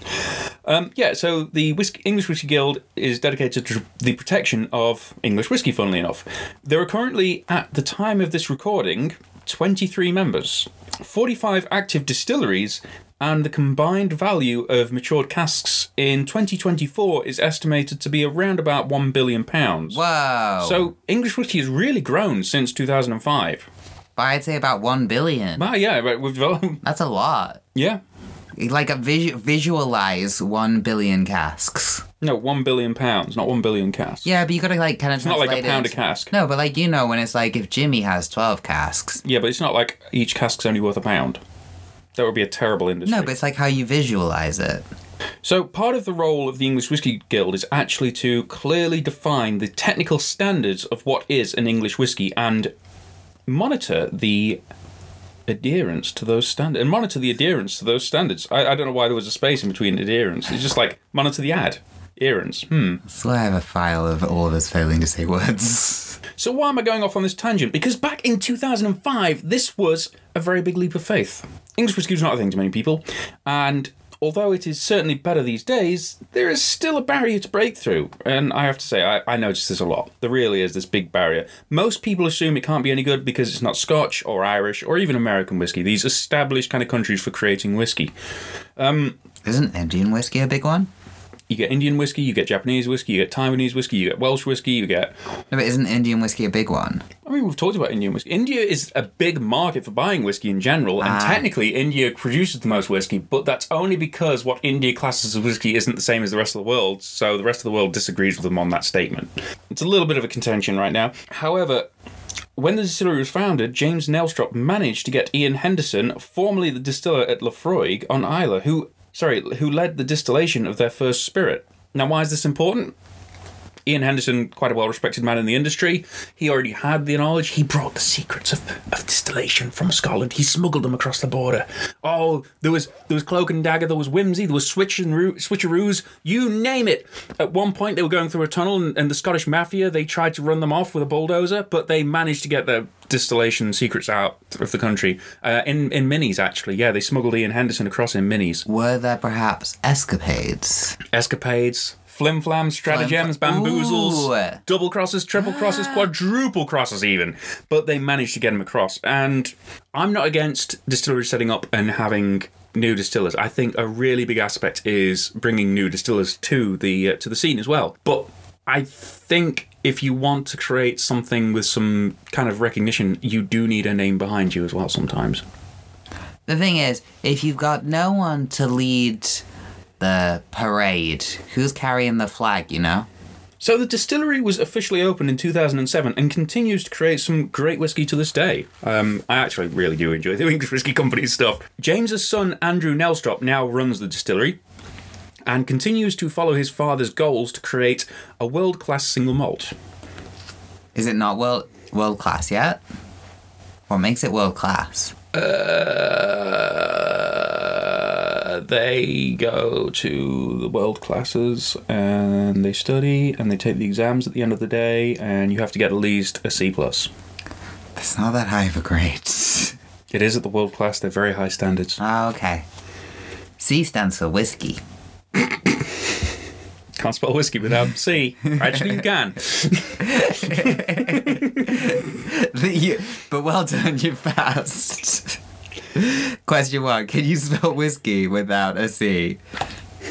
in. Um, yeah, so the Whisk English Whisky Guild is dedicated to the protection of English whisky, funnily enough. There are currently, at the time of this recording, 23 members, 45 active distilleries, and the combined value of matured casks in 2024 is estimated to be around about 1 billion pounds. Whoa. So English whisky has really grown since 2005. but I'd say about 1 billion. Ah, yeah, but we've That's a lot. yeah. Like a visu- visualize 1 billion casks. No, 1 billion pounds, not 1 billion casks. Yeah, but you gotta like kind of not like a translate pound it. a cask. No, but like you know when it's like if Jimmy has 12 casks. Yeah, but it's not like each cask's only worth a pound. That would be a terrible industry. No, but it's like how you visualize it. So, part of the role of the English Whisky Guild is actually to clearly define the technical standards of what is an English whisky and monitor the adherence to those standards. And monitor the adherence to those standards. I, I don't know why there was a space in between adherence. It's just like monitor the ad. Adherence. Hmm. So I have a file of all of us failing to say words. So, why am I going off on this tangent? Because back in 2005, this was a very big leap of faith. English whiskey was not a thing to many people, and although it is certainly better these days, there is still a barrier to breakthrough. And I have to say, I, I notice this a lot. There really is this big barrier. Most people assume it can't be any good because it's not Scotch or Irish or even American whiskey, these established kind of countries for creating whiskey. Isn't Indian whiskey a big one? You get Indian whiskey, you get Japanese whiskey, you get Taiwanese whiskey, you get Welsh whiskey, you get No, but isn't Indian whiskey a big one? I mean, we've talked about Indian whiskey. India is a big market for buying whiskey in general, and technically, India produces the most whiskey, but that's only because what India classes as whiskey isn't the same as the rest of the world, so the rest of the world disagrees with them on that statement. It's a little bit of a contention right now. However, when the distillery was founded, James Nelstrop managed to get Ian Henderson, formerly the distiller at Lafroig on Isla, who sorry, who led the distillation of their first spirit. Now, why is this important? Ian Henderson, quite a well respected man in the industry. He already had the knowledge. He brought the secrets of, of distillation from Scotland. He smuggled them across the border. Oh, there was there was cloak and dagger, there was whimsy, there was switch and roo- switcheroos, you name it. At one point, they were going through a tunnel, and, and the Scottish mafia they tried to run them off with a bulldozer, but they managed to get their distillation secrets out of the country uh, in in minis. Actually, yeah, they smuggled Ian Henderson across in minis, Were there perhaps escapades? escapades. Flim flam, stratagems, bamboozles, Ooh. double crosses, triple crosses, quadruple crosses, even. But they managed to get him across. And I'm not against distilleries setting up and having new distillers. I think a really big aspect is bringing new distillers to the uh, to the scene as well. But I think if you want to create something with some kind of recognition, you do need a name behind you as well sometimes. The thing is, if you've got no one to lead the parade, who's carrying the flag, you know? So the distillery was officially opened in 2007 and continues to create some great whiskey to this day. Um, I actually really do enjoy the English Whiskey Company stuff. James's son Andrew Nelstrop now runs the distillery and continues to follow his father's goals to create a world-class single malt. Is it not world world class yet? What makes it world class? Uh, they go to the world classes and they study and they take the exams at the end of the day and you have to get at least a C plus. It's not that high of a grade. It is at the world class; they're very high standards. oh, okay. C stands for whiskey. Can't spell whiskey without C. Actually, you can. You- but well done, you fast. Question one: Can you spell whiskey without a C?